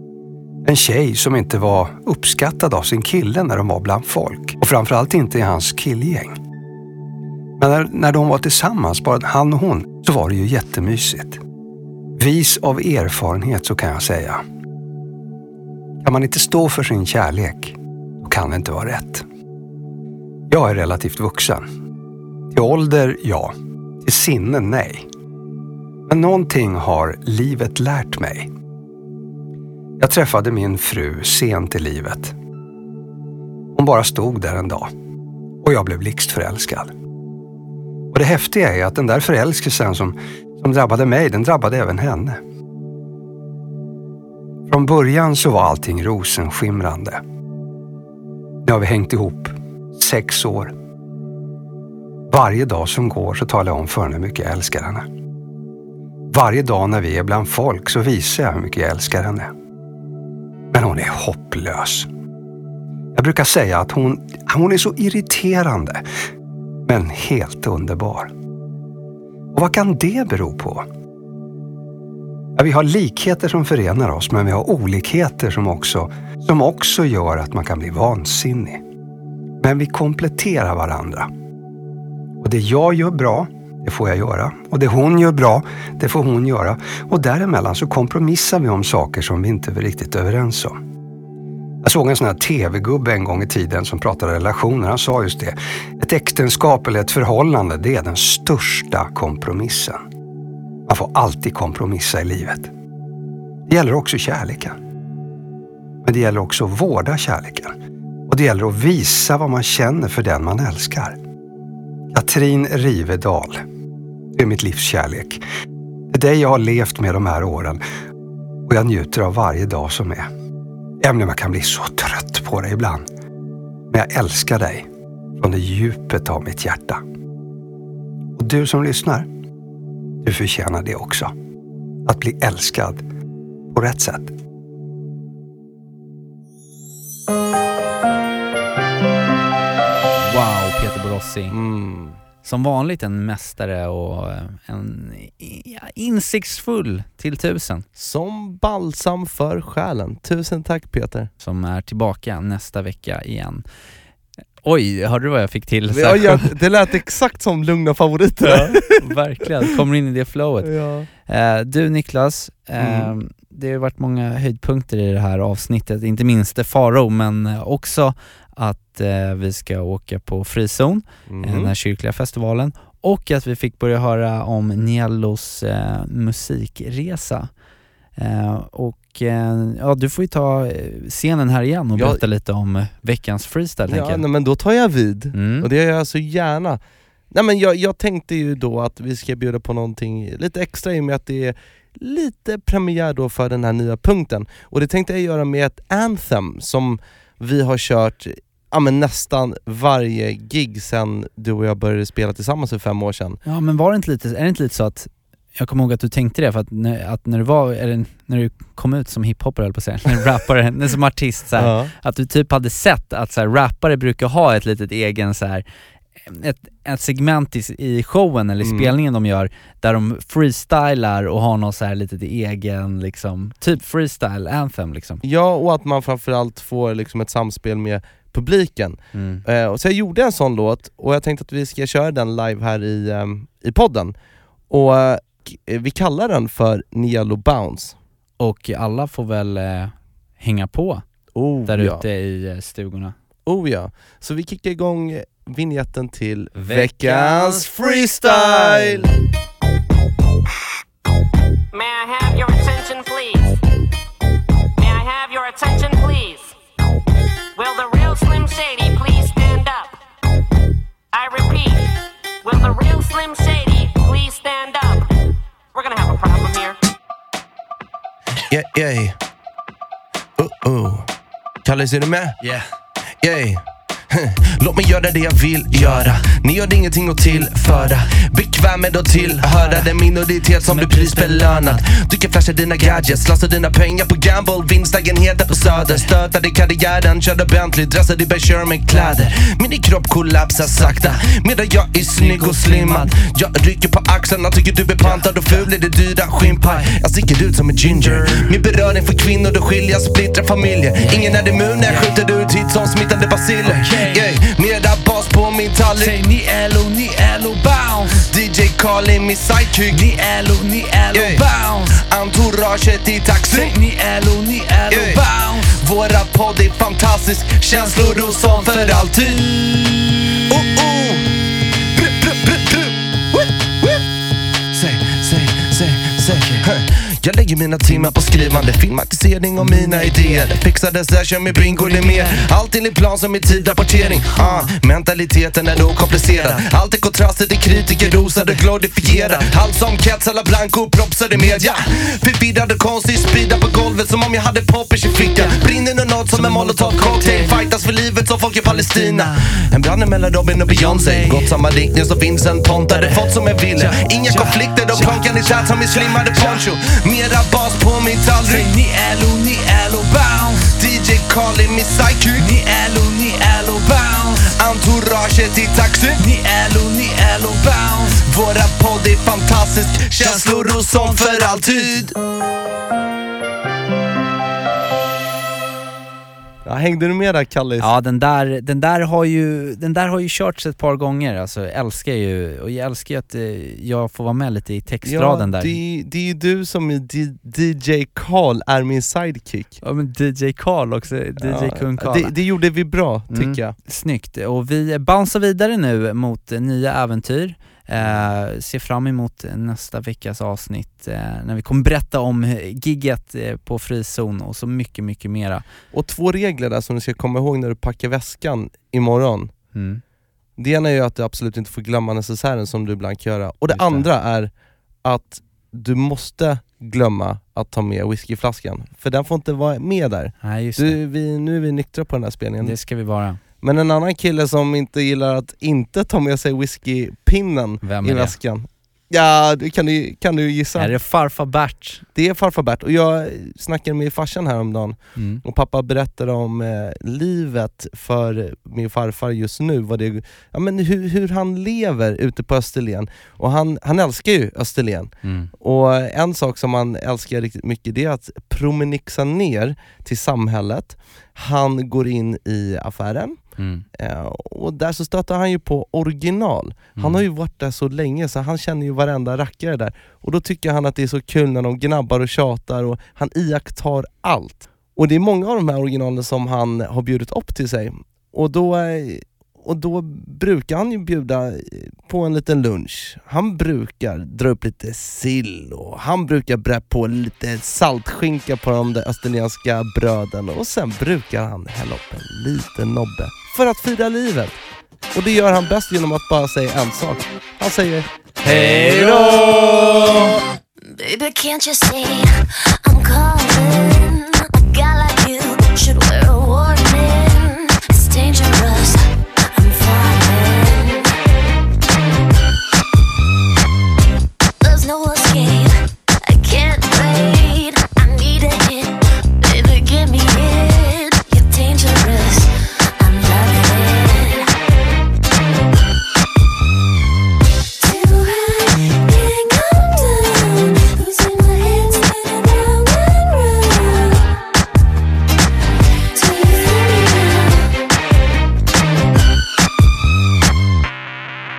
En tjej som inte var uppskattad av sin kille när de var bland folk. Och framförallt inte i hans killgäng. Men när, när de var tillsammans, bara han och hon, så var det ju jättemysigt. Vis av erfarenhet så kan jag säga. Kan man inte stå för sin kärlek, då kan det inte vara rätt. Jag är relativt vuxen. Till ålder, ja. Till sinne, nej. Men någonting har livet lärt mig. Jag träffade min fru sent i livet. Hon bara stod där en dag och jag blev blixtförälskad. Och det häftiga är att den där förälskelsen som, som drabbade mig, den drabbade även henne. Från början så var allting rosenskimrande. Nu har vi hängt ihop sex år. Varje dag som går så talar jag om för henne hur mycket jag älskar henne. Varje dag när vi är bland folk så visar jag hur mycket jag älskar henne. Men hon är hopplös. Jag brukar säga att hon, hon är så irriterande, men helt underbar. Och vad kan det bero på? Ja, vi har likheter som förenar oss, men vi har olikheter som också, som också gör att man kan bli vansinnig. Men vi kompletterar varandra. Och det jag gör bra, det får jag göra. Och det hon gör bra, det får hon göra. Och däremellan så kompromissar vi om saker som vi inte är riktigt överens om. Jag såg en sån här tv-gubbe en gång i tiden som pratade relationer. Han sa just det. Ett äktenskap eller ett förhållande, det är den största kompromissen. Man får alltid kompromissa i livet. Det gäller också kärleken. Men det gäller också att vårda kärleken. Och det gäller att visa vad man känner för den man älskar. Katrin Rivedal. Det är mitt livs kärlek. Det är dig jag har levt med de här åren och jag njuter av varje dag som är. Även om jag kan bli så trött på dig ibland. Men jag älskar dig från det djupet av mitt hjärta. Och du som lyssnar, du förtjänar det också. Att bli älskad på rätt sätt. Wow, Peter Borossi. Mm. Som vanligt en mästare och eh, en insiktsfull till tusen. Som balsam för själen. Tusen tack Peter. Som är tillbaka nästa vecka igen. Oj, hörde du vad jag fick till? Ja, ja, det lät exakt som lugna favoriter. Ja, verkligen, kommer in i det flowet. Ja. Eh, du Niklas, eh, Mm. det har varit många höjdpunkter i det här avsnittet, inte minst Faro men också att eh, vi ska åka på frizon, eh, den här kyrkliga festivalen, och att vi fick börja höra om Niellos eh, musikresa. Eh, och eh, ja, du får ju ta eh, scenen här igen och Ja. berätta lite om veckans freestyle Ja, nej, men då tar jag vid. Mm. Och det gör jag så gärna. Nej men jag, jag tänkte ju då att vi ska bjuda på någonting lite extra i och med att det är lite premiär då för den här nya punkten. Och det tänkte jag göra med ett anthem som vi har kört ja, men nästan varje gig sen du och jag började spela tillsammans för fem år sedan. Ja men var det inte lite, är det inte lite så att jag kommer ihåg att du tänkte det för att när, att när du var, eller när du kom ut som hiphopare höll på att säga, när du rappare, när som artist så här, Ja. att du typ hade sett att så här, rappare brukar ha ett litet egen så här, ett, ett segment i, i showen eller Mm. spelningen de gör där de freestylar och har någon så här litet egen liksom, typ freestyle anthem liksom. Ja, och att man framförallt får liksom ett samspel med publiken. Mm. Eh, och så jag gjorde en sån låt och jag tänkte att vi ska köra den live här i, ehm, i podden. Och eh, vi kallar den för Nialo Bounce. Och alla får väl eh, hänga på Oh, där ja. ute i eh, stugorna. Oh ja. Så vi kickar igång vignetten till Veckans freestyle! May I have your attention, please? May I have your attention, please? Will the real Slim Shady please stand up? I repeat, will the real Slim Shady please stand up? We're gonna have a problem here. Yeah, yeah. Uh oh. Kallis, är du med? Yeah. Yay. Låt mig göra det jag vill göra. Ni har ingenting att tillföra. Bekväm med att tillhöra den minoritet som blir prisbelönad. Du kan flasha dina gadgets, slösa dina pengar på gamble. Vinstlägenheter på söder. Stöta dig karriären, köra Bentley, dressa dig Ben med kläder. Min i kropp kollapsar sakta. Medan jag är snygg och slimmad. Jag rycker på axlarna, tycker du är pantad och ful i det dyra skinnpaj. Jag sticker ut som en ginger. Min beröring för kvinnor, då skiljer splittrar familjer. Ingen är immun när jag skjuter ut hit som smittande basiller. Yeah, mera bas på min tallrik. Säg ni LO, ni LO bounce DJ Carl är min sidekick. Ni LO, ni LO Yeah. bounce Entouraget i taxi. Säg ni LO, ni LO Yeah. bounce Våra podd är fantastisk, känslor och sånt för alltid. Oh, oh. Woo, woo. Säg, säg, säg, säg. Jag lägger mina timmar på skrivande, filmatisering av mina idéer. Fixade session med bingo mer. Allt enligt plan som i tidrapportering. Ah, mentaliteten är nog komplicerad. Allt är kontraster till kritiker, rosade, glorifierad. Allt som Kets alla blanco propsar i media. Förvirrad och konstig, sprida på golvet som om jag hade poppers i fickan. Brinner nu nåt som en molotov cocktail. Fightas för livet som folk i Palestina. En brand mellan Robin och Beyoncé. Gått samma riktning som Vincent Pontare. Fått som jag ville. Inga konflikter, de plankar i chat som i slimmade poncho. Mera bas på min tallrik. Ni LO, ni LO bounce DJ Carl är min sidekick. Ni LO, ni LO bounce Entouraget i taxi. Ni LO, ni LO bounce Våra podd är fantastisk. Känslor och sånt för alltid. Ja, hängde du med där Kallis? Ja den där, den där har ju, den där har ju körts ett par gånger alltså, jag älskar ju, och jag älskar att eh, jag får vara med lite i textraden där Det, det är ju du som är DJ Carl är min sidekick. Ja men DJ Karl också, DJ Ja, Kung Karl det, det gjorde vi bra tycker Mm. jag. Snyggt, och vi bouncear vidare nu mot nya äventyr. Eh, ser fram emot nästa veckas avsnitt eh, när vi kommer berätta om gigget eh, på frizon och så mycket, mycket mera. Och två regler där som du ska komma ihåg när du packar väskan imorgon. Mm. Det ena är ju att du absolut inte får glömma necessären som du ibland kan göra. Och det det. andra är att du måste glömma att ta med whiskyflaskan. För den får inte vara med där. Nej Du, vi, nu är vi nyktra på den här spelningen. det ska vi vara. Men en annan kille som inte gillar att inte ta med sig whiskypinnen i är det? väskan. Ja, det kan du, kan du gissa? Är det farfar Bert? Det är farfar Bert och jag snackade med farsan häromdagen Mm. och pappa berättade om eh, livet för min farfar just nu, vad det, ja, men hur, hur han lever ute på Österlen. Och han, han älskar ju Österlen. Mm. Och en sak som han älskar riktigt mycket det är att promenixa ner till samhället. Han går in i affären Mm. eh, och där så stöter han ju på original. Han Mm. har ju varit där så länge så han känner ju varenda rackare där. Och då tycker han att det är så kul när de gnabbar och tjatar och han iakttar allt. Och det är många av de här originalen som han har bjudit upp till sig. Och då, eh, och då brukar han ju bjuda på en liten lunch. Han brukar dra upp lite sill och han brukar bre på lite saltskinka på de där österlenska bröden och sen brukar han hälla upp en liten nobbe för att fira livet. Och det gör han bäst genom att bara säga en sak. Han säger Hej då! Baby, can't you see I'm calling a guy like you should wear